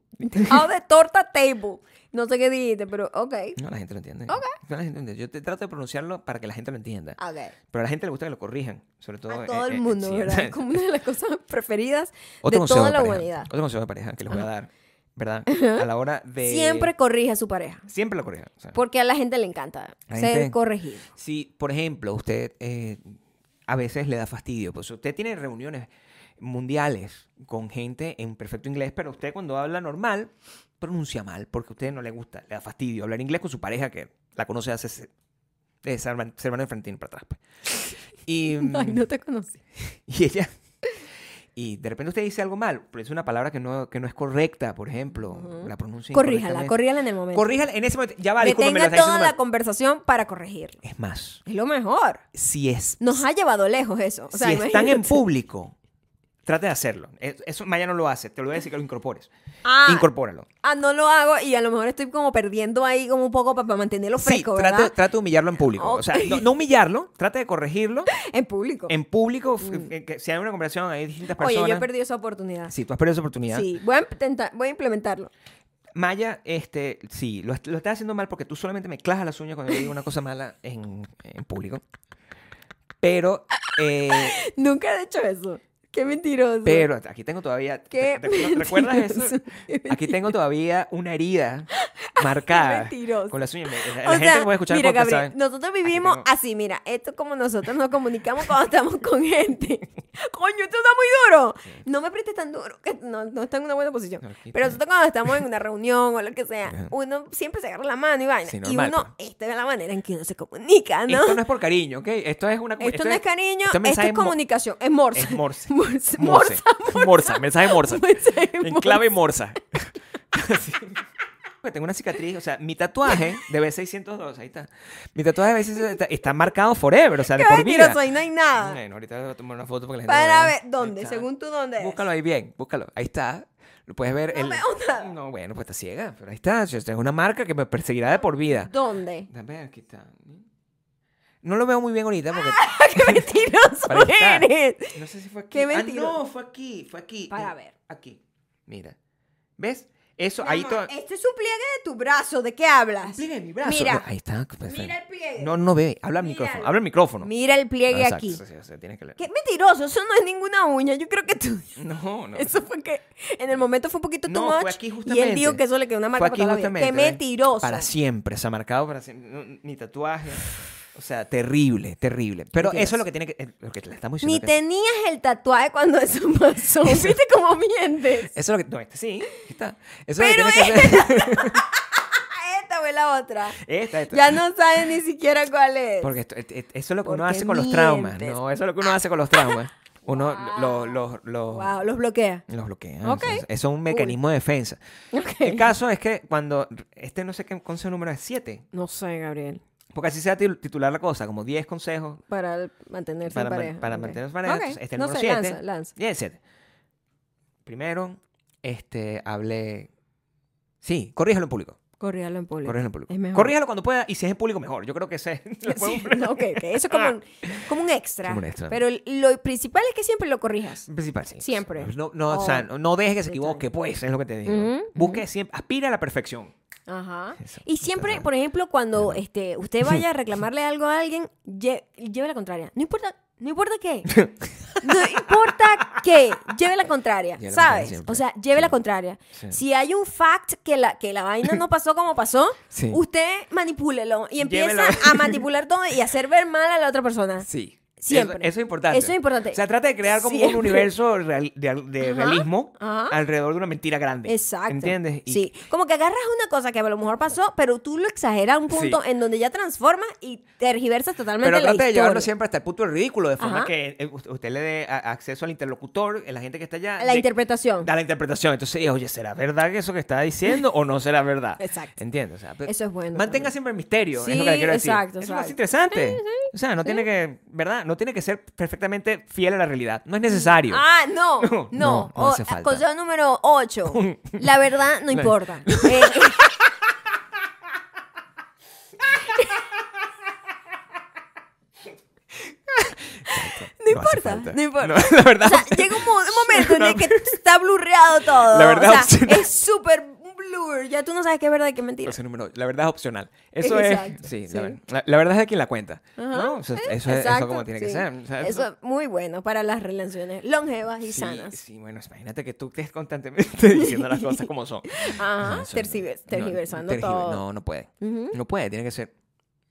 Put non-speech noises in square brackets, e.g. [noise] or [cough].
Out de torta table. No sé qué dijiste, pero [laughs] ok. No, la gente lo entiende. No, la gente lo entiende. Yo te trato de pronunciarlo para que la gente lo entienda. Ok. Pero a la gente le gusta que lo corrijan, sobre todo... a todo eh, el eh, mundo, sí. ¿verdad? Como una de las cosas preferidas [laughs] Otro de consejo toda la pareja, humanidad. Otro consejo de pareja que les voy a dar, ¿verdad? A la hora de... Siempre corrige a su pareja. Siempre lo corrijan. o sea, Porque a la gente le encanta La ser gente- corregido. Si, por ejemplo, usted eh, a veces le da fastidio, pues usted tiene reuniones mundiales con gente en perfecto inglés, pero usted cuando habla normal pronuncia mal porque a usted no le gusta, le da fastidio hablar inglés con su pareja que la conoce hace se- de ser hermano enfrentín para atrás. pues. Y, [laughs] Ay, no te conocí. y ella. Y de repente usted dice algo mal, pero es una palabra que no, que no es correcta, por ejemplo, la pronuncia Corríjala, incorrectamente. corríjala en el momento. Corríjala en ese momento. Ya va, discúlpame, lo Detenga está diciendo toda la mal. conversación para corregirlo. Es más, Es lo mejor. si es Nos ha llevado lejos eso. O sea, si están en imagínate. público, trate de hacerlo. Es- Eso Maya no lo hace. Te lo voy a decir que lo incorpores. Ah, Incorpóralo. ah, no lo hago y a lo mejor estoy como perdiendo ahí como un poco para, mantenerlo Sí, fresco, trate, ¿verdad? trate de humillarlo en público. O sea, Ok. no, no humillarlo, trate de [laughs] corregirlo En público. en público. f- que- que si hay una conversación, hay distintas Mm. Oye, personas. yo he perdido esa oportunidad. Sí, Sí, tú has perdido esa oportunidad. voy a, intentar, voy a implementarlo. [laughs] Maya, este, sí, lo, est- lo estás haciendo mal porque tú solamente me clajas las uñas cuando yo digo una cosa mala en, en público. Pero, eh, Nunca he hecho eso. Qué mentiroso. pero aquí tengo todavía. Qué ¿te- te- ¿Recuerdas eso? [laughs] mentiroso. [laughs] Aquí tengo todavía una herida marcada. Mentiroso. Con las uñas. Me- La, O la gente sea, que puede escuchar el mira, podcast, Gabriel, ¿saben? nosotros vivimos tengo- así, mira, esto es como nosotros nos comunicamos cuando estamos con [laughs] gente. Coño, esto está muy duro. No me prestes tan duro, que no, no está en una buena posición. No, aquí Pero está. nosotros cuando estamos en una reunión o lo que sea, Ajá. uno siempre se agarra la mano y vaina. Sí, y normal, uno, esta es la manera en que uno se comunica, ¿no? Esto no es por cariño, ¿ok? Esto es una. Esto, no es cariño, esto esto es es, este mensaje mo- comunicación, es morsa. es morse. [laughs] Morse, [laughs] Morse. morsa. Morsa, mensaje [laughs] morsa. Mensaje En morsa. clave morsa. [laughs] Sí. Porque Tengo una cicatriz, o sea, mi tatuaje de B602, ahí está. Mi tatuaje de B602 está, está marcado forever, o sea, [laughs] de Qué por vida. mentiroso, ahí no hay nada. Bueno, ahorita voy a tomar una foto para que la gente lo Para vea. ver, ¿dónde? Ahí está. Según tú, ¿dónde es? Búscalo ahí bien, búscalo. Ahí está. Lo puedes ver. No el- veo nada. No, bueno, pues está ciega, pero ahí está. Es una marca que me perseguirá de por vida. [laughs] ¿Dónde? A ver, aquí está. No lo veo muy bien [laughs] ahorita porque. ¡Qué mentiroso Para estar. eres! No sé si fue aquí. Qué Ah, mentira. no, fue aquí, fue aquí. Para Mira, ver. Aquí. Mira. ¿Ves? Eso, Mi ahí amor, todo. Este es un pliegue de tu brazo, ¿de qué hablas? Pliegue mi brazo. Mira. Ahí está. pues, Mira el pliegue. No, no ve. Habla al Míralo. micrófono. Habla al micrófono. Mira el pliegue Exacto, aquí. sí, sí, sí, tienes que leer. Qué mentiroso, eso no es ninguna uña. Yo creo que tú. [laughs] No, no. Eso fue que en el momento fue un poquito too No, much. fue aquí y él dijo justamente. que eso le quedó una Fue marca para aquí toda la vida. justamente. Qué ¿ves? mentiroso. Para siempre, se ha marcado para siempre. No, Ni tatuaje. O sea, terrible, terrible. Pero Mentiroso. eso es lo que tiene que. eh, Lo que le estamos Ni diciendo. que- tenías el tatuaje cuando eso [laughs] pasó. ¿Viste cómo mientes? Eso es lo que. No, este sí. Aquí está. Eso Pero es lo que tiene que [laughs] hacer. Ah, esta fue la otra. Esta, esta. Ya no sabes ni siquiera cuál es. Porque esto- et- et- eso es lo que uno Porque hace con los traumas, mientes. ¿no? Eso es lo que uno hace con los traumas. Uno lo- lo- lo- lo- Wow, los bloquea. los bloquea. Ok. O sea, Eso es un mecanismo [laughs] de defensa. Ok. El caso es que cuando... Este no sé qué consejo número es 7. No sé, Gabriel. Porque así se va a til- titular la cosa, como 10 consejos Para mantenerse para, en man- pareja. para Ok. mantener pareja. Ok, Entonces, este no número sé, 7. lanza, lanza. Primero, este, hable... Sí, corríjalo en público. Corríalo en público. Corríjalo en público. Es mejor. Corríjalo cuando pueda y si es en público, mejor. Yo creo que ese es... [laughs] lo Sí, podemos- no, ok, ok. Eso es [laughs] como un, como un extra. Ah. Como un extra. Pero el- lo principal es que siempre lo corrijas. Principal, sí. Siempre. No, no, o sea, O- no, no dejes que se Detalle. equivoque, pues, es lo que te digo. Ujú, Busque siempre, aspira a la perfección. Ajá. [laughs] Eso, Y está siempre, bien. por ejemplo, cuando este, usted [laughs] vaya a reclamarle algo a alguien, lle- lleve la contraria. No importa, no importa [laughs] qué. No importa qué. Lleve la contraria, Lleve la contraria ¿sabes? siempre. o sea, lleve la contraria. Sí. Si hay un fact que la, que la vaina no pasó como pasó, Sí. usted manipúlelo y empieza Llévelo. a manipular todo y hacer ver mal a la otra persona. Sí. Ah, Siempre. Eso, eso es importante. Eso es importante. O sea, trata de crear como un Siempre. universo real- de, de Ajá, realismo ajá. alrededor de una mentira grande. Exacto. ¿Entiendes? Y- Sí. Como que agarras una cosa que a lo mejor pasó, pero tú lo exageras a un punto Sí. en donde ya transformas y tergiversas totalmente Pero la trata de llevarlo historia. siempre hasta el punto del ridículo, de forma Ajá. que eh, usted usted le dé a- acceso al interlocutor, a la gente que está allá. La de- interpretación. Da la interpretación. Entonces, eh, oye, ¿será verdad que eso que está diciendo o no será verdad? [laughs] Exacto. ¿Entiendes? O sea, pe- Eso es bueno Mantenga también. siempre el misterio, es lo que le Sí, quiero decir. exacto, Eso es exacto. más interesante. o sea, no tiene que, ¿verdad? No tiene que ser perfectamente fiel a la realidad. No es necesario. Ah, no, [laughs] No, no. no O- hace falta. Consejo número [laughs] 8. La verdad no importa. Eh, no No hace importa, falta. no importa. No, [laughs] la verdad. O sea, llega un, mo- un momento en el [laughs] que está blurreado todo. La verdad o sea, obscena. es súper un blur. Ya tú no sabes qué es verdad y qué es mentira. Entonces, número ocho. La verdad es opcional. Eso Exacto, es. Sí, sí. La, ver- la- la verdad es de quien la cuenta. Ajá. ¿no? O sea, Eh, eso, es, eso exacto, como tiene que sí. ser. O sea, eso es muy bueno para las relaciones longevas y Sí, sanas. sí, bueno, imagínate que tú estés constantemente [laughs] diciendo las cosas [laughs] como son. Ajá, Eso no- tergiver- no, Ah, tergiversando tergiver- todo. No, no puede. No puede, tiene que ser.